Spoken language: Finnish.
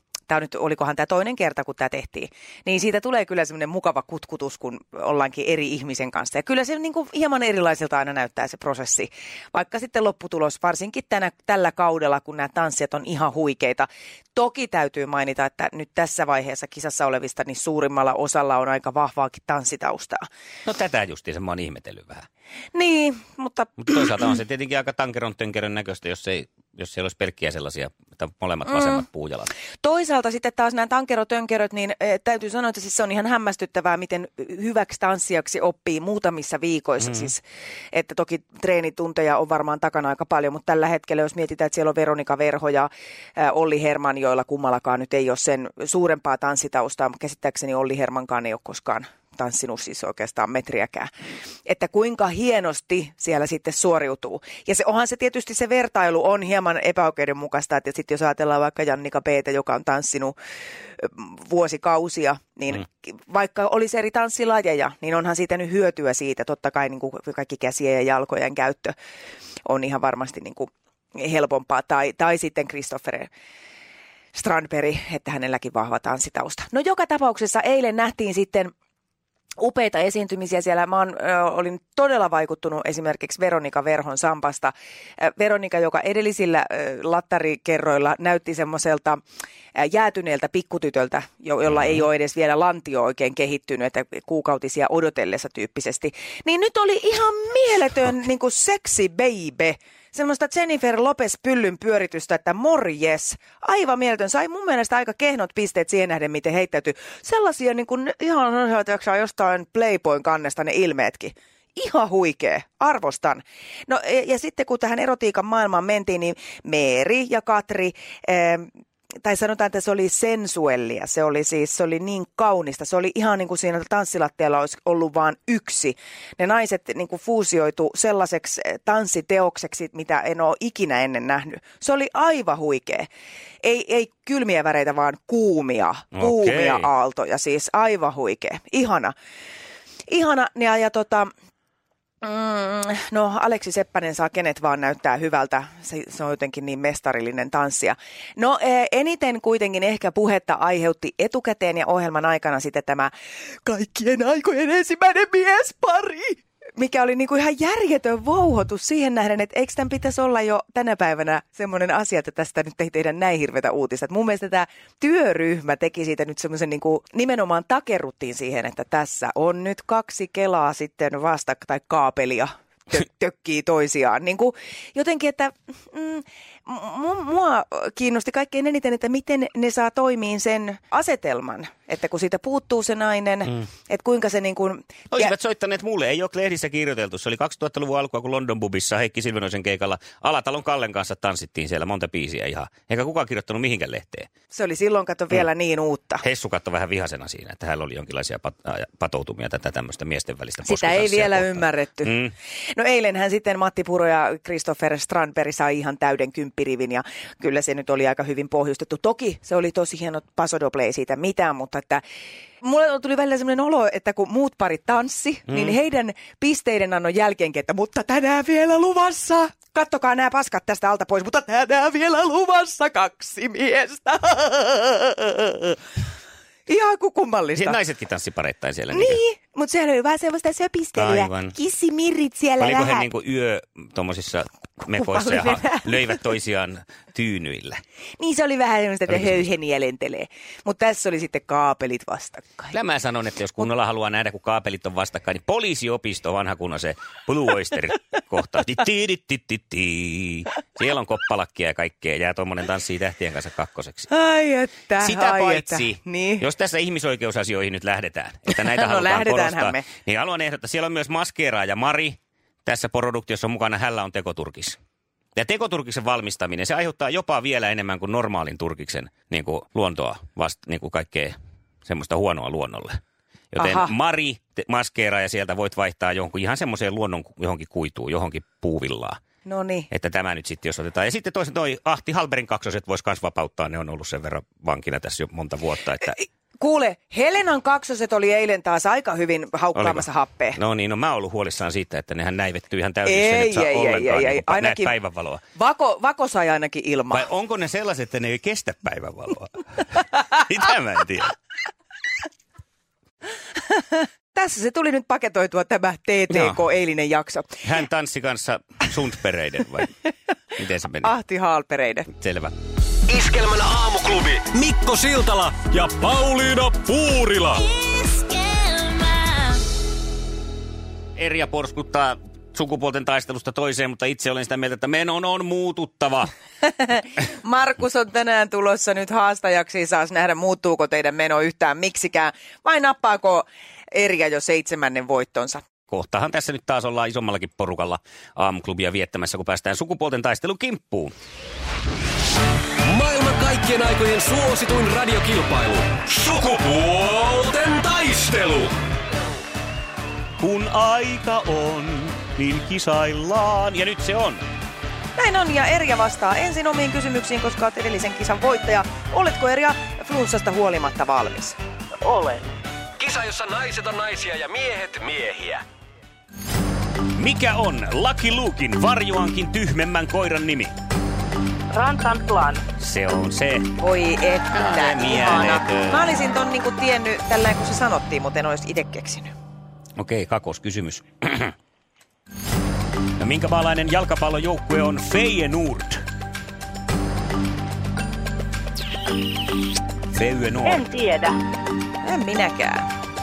tämä nyt, olikohan tämä toinen kerta, kun tämä tehtiin, niin siitä tulee kyllä semmoinen mukava kutkutus, kun ollaankin eri ihmisen kanssa. Ja kyllä se niin kuin hieman erilaiselta aina näyttää se prosessi, vaikka sitten lopputulos, varsinkin tänä, tällä kaudella, kun nämä tanssijat on ihan huikeita. Toki täytyy mainita, että nyt tässä vaiheessa kisassa olevista, niin suurimmalla osalla on aika vahvaakin tanssitaustaa. No tätä justiinsa mä oon ihmetellyt vähän. Niin, mutta Mutta toisaalta on se tietenkin aika tankeron tönkerön näköistä, jos, ei, jos siellä olisi pelkkiä sellaisia, että molemmat vasemmat puujalat. Toisaalta sitten taas nämä tankerotönkeröt, niin eh, täytyy sanoa, että siis se on ihan hämmästyttävää, miten hyväksi tanssijaksi oppii muutamissa viikoissa. Mm. Siis, että toki treenitunteja on varmaan takana aika paljon, mutta tällä hetkellä, jos mietitään, että siellä on Veronika Verho ja äh, Olli Herman, joilla kummallakaan nyt ei ole sen suurempaa tanssitaustaa, mutta käsittääkseni Olli Hermankaan ei ole koskaan tanssinut siis oikeastaan metriäkään. Että kuinka hienosti siellä sitten suoriutuu. Ja se onhan se tietysti se vertailu on hieman epäoikeudenmukaista, että sitten jos ajatellaan vaikka Jannika Peetä, joka on tanssinut vuosikausia, niin mm. vaikka olisi eri tanssilajeja, niin onhan siitä nyt hyötyä siitä. Totta kai niin kuin kaikki käsien ja jalkojen käyttö on ihan varmasti niin kuin helpompaa. Tai, tai sitten Christopher Strandberg, että hänelläkin vahva tanssitausta. No joka tapauksessa eilen nähtiin sitten upeita esiintymisiä siellä. Mä ö, olin todella vaikuttunut esimerkiksi Veronika Verhon Sampasta. Veronika, joka edellisillä ö, lattarikerroilla näytti semmoiselta jäätyneeltä pikkutytöltä, jo, jolla ei ole edes vielä lantio oikein kehittynyt, että kuukautisia odotellessa tyyppisesti. Niin nyt oli ihan mieletön niin kuin sexy baby semmoista Jennifer Lopez pyllyn pyöritystä, että morjes, aivan mieletön. Sai mun mielestä aika kehnot pisteet siihen nähden, miten heittäytyi. Sellaisia niin kuin, ihan sellaisia jostain Playboyn kannesta ne ilmeetkin. Ihan huikea, arvostan. No ja, ja sitten kun tähän erotiikan maailmaan mentiin, niin Meeri ja Katri, eh, tai sanotaan, että se oli sensuellia. Se oli siis, se oli niin kaunista. Se oli ihan niin kuin siinä tanssilattialla olisi ollut vain yksi. Ne naiset niin kuin fuusioitu sellaiseksi tanssiteokseksi, mitä en ole ikinä ennen nähnyt. Se oli aivan huikea. Ei, ei kylmiä väreitä, vaan kuumia, kuumia Okei. aaltoja. Siis aivan huikea. Ihana. Ihana. Ja, ja tota, Mm, no Aleksi Seppänen saa kenet vaan näyttää hyvältä. Se, se on jotenkin niin mestarillinen tanssia. No eh, eniten kuitenkin ehkä puhetta aiheutti etukäteen ja ohjelman aikana sitten tämä kaikkien aikojen ensimmäinen miespari. Mikä oli niinku ihan järjetön vouhotus siihen nähden, että eikö tämän pitäisi olla jo tänä päivänä semmoinen asia, että tästä nyt ei tehdä näin hirveätä uutista. Et mun mielestä tämä työryhmä teki siitä nyt semmoisen niinku, nimenomaan takerruttiin siihen, että tässä on nyt kaksi kelaa sitten vasta tai kaapelia tö- tökkii toisiaan. Niin kuin jotenkin, että mm, mua kiinnosti kaikkein eniten, että miten ne saa toimiin sen asetelman, että kun siitä puuttuu se nainen, mm. että kuinka se niin kuin... Olisivat soittaneet mulle, ei ole lehdissä kirjoiteltu. Se oli 2000-luvun alkua, kun London Bubissa Heikki Silvenoisen keikalla Alatalon Kallen kanssa tanssittiin siellä monta biisiä ihan. Eikä kukaan kirjoittanut mihinkään lehteen. Se oli silloin, kato, vielä niin uutta. Hessu katsoi vähän vihasena siinä, että hänellä oli jonkinlaisia pat- patoutumia tätä tämmöistä miesten välistä Sitä ei vielä kohtaan. ymmärretty. Mm. No eilenhän sitten Matti Puro ja Christopher Strandberg sai ihan täyden kymppirivin ja kyllä se nyt oli aika hyvin pohjustettu. Toki se oli tosi hieno pasodoble, ei siitä mitään, mutta että mulle tuli välillä sellainen olo, että kun muut parit tanssi, mm. niin heidän pisteiden annon jälkeenkin, että mutta tänään vielä luvassa. Kattokaa nämä paskat tästä alta pois, mutta tänään vielä luvassa kaksi miestä. Ihan kuin kummallista. Sitten naisetkin tanssi pareittain siellä. Niin, mutta sehän oli vähän semmoista söpistelyä. Aivan. Kissimirrit siellä Oliko he vähän. niin kuin yö tuommoisissa mepoissa ja ha- löivät toisiaan tyynyillä? Niin se oli vähän semmoista, että Oliko se- höyheni elentelee. Mutta tässä oli sitten kaapelit vastakkain. Kyllä mä sanon, että jos kunnolla haluaa nähdä, kun kaapelit on vastakkain, niin poliisiopisto vanha kunnon se Blue Oyster kohtaus. Siellä on koppalakkia ja kaikkea. Jää tuommoinen tanssii tähtien kanssa kakkoseksi. Ai että, Sitä ai paitsi, että. Niin. jos tässä ihmisoikeusasioihin nyt lähdetään, että näitä No halutaan korostaa, me. niin haluan ehdottaa, siellä on myös Maskeera ja Mari tässä produktiossa mukana, hällä on tekoturkis. Ja tekoturkiksen valmistaminen, se aiheuttaa jopa vielä enemmän kuin normaalin turkiksen niin kuin luontoa, vasta niin kuin kaikkea semmoista huonoa luonnolle. Joten Aha. Mari maskeeraa ja sieltä voit vaihtaa johonkin ihan semmoiseen luonnon johonkin kuituun, johonkin puuvillaan. No niin. Että tämä nyt sitten, jos otetaan. Ja sitten toisen toi Ahti Halberin kaksoset voisi myös vapauttaa. Ne on ollut sen verran vankina tässä jo monta vuotta. Että... Kuule, Helenan kaksoset oli eilen taas aika hyvin haukkaamassa Oliko? happea. No niin, no mä oon ollut huolissaan siitä, että nehän näivettyy ihan täysin. Ei, sen, et saa ei, ei, ollenkaan ei, ei. niin Ainakin- päivänvaloa. Vako, Vako sai ainakin ilmaa. Vai onko ne sellaiset, että ne ei kestä päivänvaloa? Mitä mä en tiedä. Tässä se tuli nyt paketoitua tämä TTK-eilinen jakso. Hän tanssi kanssa Sundpereiden vai miten se meni? Ahti Haalpereiden. Selvä. Iskelmän aamuklubi Mikko Siltala ja Pauliina Puurila. Erja porskuttaa sukupuolten taistelusta toiseen, mutta itse olen sitä mieltä, että menon on muututtava. Markus on tänään tulossa nyt haastajaksi. Saas nähdä, muuttuuko teidän meno yhtään miksikään vai nappaako Erja jo seitsemännen voittonsa. Kohtahan tässä nyt taas ollaan isommallakin porukalla aamuklubia viettämässä, kun päästään sukupuolten taistelun kimppuun. Kaikkien aikojen suosituin radiokilpailu. Sukupuolten taistelu. Kun aika on, niin kisaillaan. Ja nyt se on. Näin on, ja Erja vastaa ensin omiin kysymyksiin, koska olet edellisen kisan voittaja. Oletko Erja flunssasta huolimatta valmis? Olen. Kisa, jossa naiset on naisia ja miehet miehiä. Mikä on Lucky Lukein varjoankin tyhmemmän koiran nimi? Rantan plan. Se on se. Voi että, ihana. Mä olisin ton niinku tiennyt tällä kun se sanottiin, mutta en olisi itse keksinyt. Okei, kakoskysymys. no minkä maalainen jalkapallojoukkue on Feyenoord? Feyenoord. En tiedä. En minäkään.